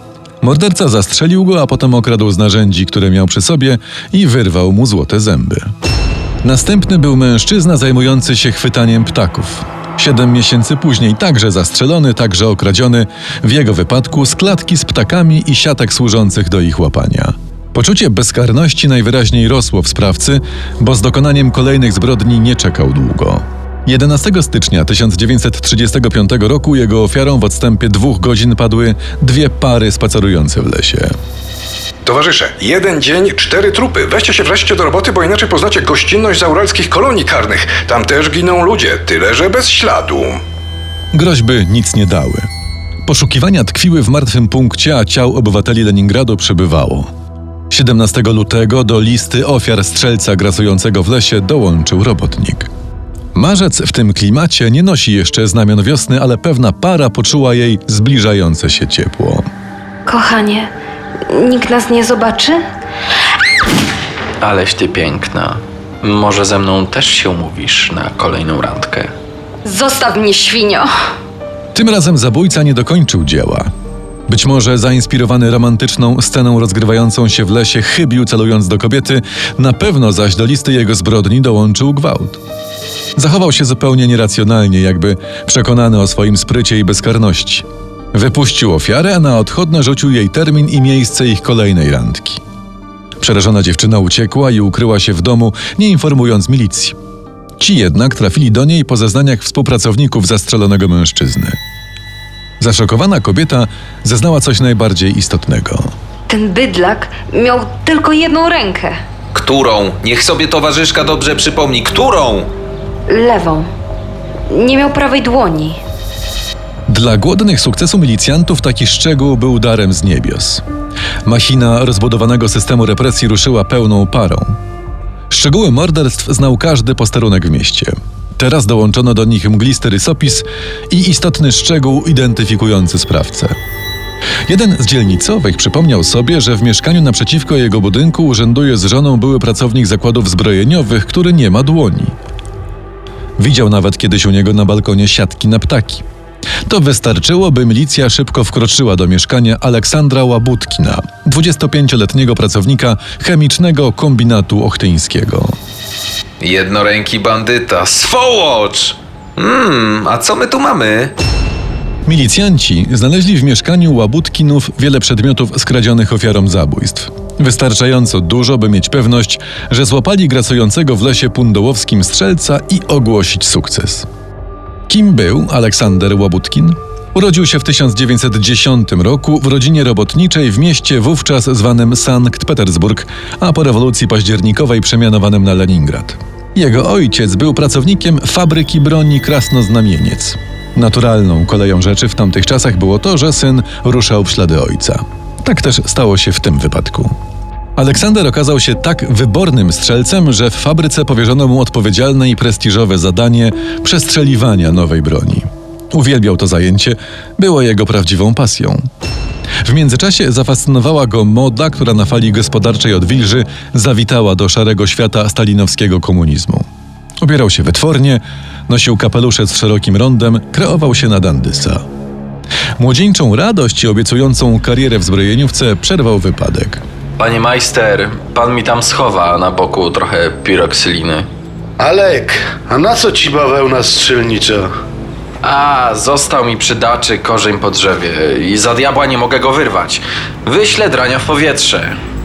Morderca zastrzelił go, a potem okradł z narzędzi, które miał przy sobie i wyrwał mu złote zęby. Następny był mężczyzna zajmujący się chwytaniem ptaków. Siedem miesięcy później także zastrzelony, także okradziony, w jego wypadku z klatki z ptakami i siatek służących do ich łapania. Poczucie bezkarności najwyraźniej rosło w sprawcy, bo z dokonaniem kolejnych zbrodni nie czekał długo. 11 stycznia 1935 roku jego ofiarą w odstępie dwóch godzin padły dwie pary spacerujące w lesie. Towarzysze, jeden dzień, cztery trupy. Weźcie się wreszcie do roboty, bo inaczej poznacie gościnność zauralskich kolonii karnych. Tam też giną ludzie, tyle że bez śladu. Groźby nic nie dały. Poszukiwania tkwiły w martwym punkcie, a ciał obywateli Leningradu przybywało. 17 lutego do listy ofiar strzelca grasującego w lesie dołączył robotnik. Marzec w tym klimacie nie nosi jeszcze znamion wiosny, ale pewna para poczuła jej zbliżające się ciepło. Kochanie, nikt nas nie zobaczy? Aleś ty piękna. Może ze mną też się umówisz na kolejną randkę. Zostaw mnie, świnio! Tym razem zabójca nie dokończył dzieła. Być może zainspirowany romantyczną sceną rozgrywającą się w lesie chybił celując do kobiety, na pewno zaś do listy jego zbrodni dołączył gwałt. Zachował się zupełnie nieracjonalnie, jakby przekonany o swoim sprycie i bezkarności. Wypuścił ofiarę, a na odchodne rzucił jej termin i miejsce ich kolejnej randki. Przerażona dziewczyna uciekła i ukryła się w domu, nie informując milicji. Ci jednak trafili do niej po zeznaniach współpracowników zastrzelonego mężczyzny. Zaszokowana kobieta zeznała coś najbardziej istotnego. Ten bydlak miał tylko jedną rękę. Którą? Niech sobie towarzyszka dobrze przypomni. Którą? Lewą. Nie miał prawej dłoni. Dla głodnych sukcesu milicjantów taki szczegół był darem z niebios. Machina rozbudowanego systemu represji ruszyła pełną parą. Szczegóły morderstw znał każdy posterunek w mieście. Teraz dołączono do nich mglisty rysopis i istotny szczegół identyfikujący sprawcę. Jeden z dzielnicowych przypomniał sobie, że w mieszkaniu naprzeciwko jego budynku urzęduje z żoną były pracownik zakładów zbrojeniowych, który nie ma dłoni. Widział nawet kiedyś u niego na balkonie siatki na ptaki. To wystarczyło, by milicja szybko wkroczyła do mieszkania Aleksandra Łabutkina, 25-letniego pracownika chemicznego kombinatu ochtyńskiego. Jednoręki bandyta. Swołocz! Mmm, a co my tu mamy? Milicjanci znaleźli w mieszkaniu Łabutkinów wiele przedmiotów skradzionych ofiarom zabójstw. Wystarczająco dużo, by mieć pewność, że złapali grasującego w lesie pundołowskim strzelca i ogłosić sukces. Kim był Aleksander Łabutkin? Urodził się w 1910 roku w rodzinie robotniczej w mieście wówczas zwanym Sankt Petersburg, a po rewolucji październikowej przemianowanym na Leningrad. Jego ojciec był pracownikiem fabryki broni Krasnoznamieniec. Naturalną koleją rzeczy w tamtych czasach było to, że syn ruszał w ślady ojca. Tak też stało się w tym wypadku. Aleksander okazał się tak wybornym strzelcem, że w fabryce powierzono mu odpowiedzialne i prestiżowe zadanie przestrzeliwania nowej broni. Uwielbiał to zajęcie, było jego prawdziwą pasją. W międzyczasie zafascynowała go moda, która na fali gospodarczej odwilży zawitała do szarego świata stalinowskiego komunizmu. Ubierał się wytwornie, nosił kapelusze z szerokim rondem, kreował się na dandysa. Młodzieńczą radość i obiecującą karierę w zbrojeniówce przerwał wypadek. Panie majster, pan mi tam schowa na boku trochę piroksyliny. Alek, a na co ci bawełna strzelnicza? A, został mi przydaczy korzeń po drzewie i za diabła nie mogę go wyrwać. Wyślę drania w powietrze.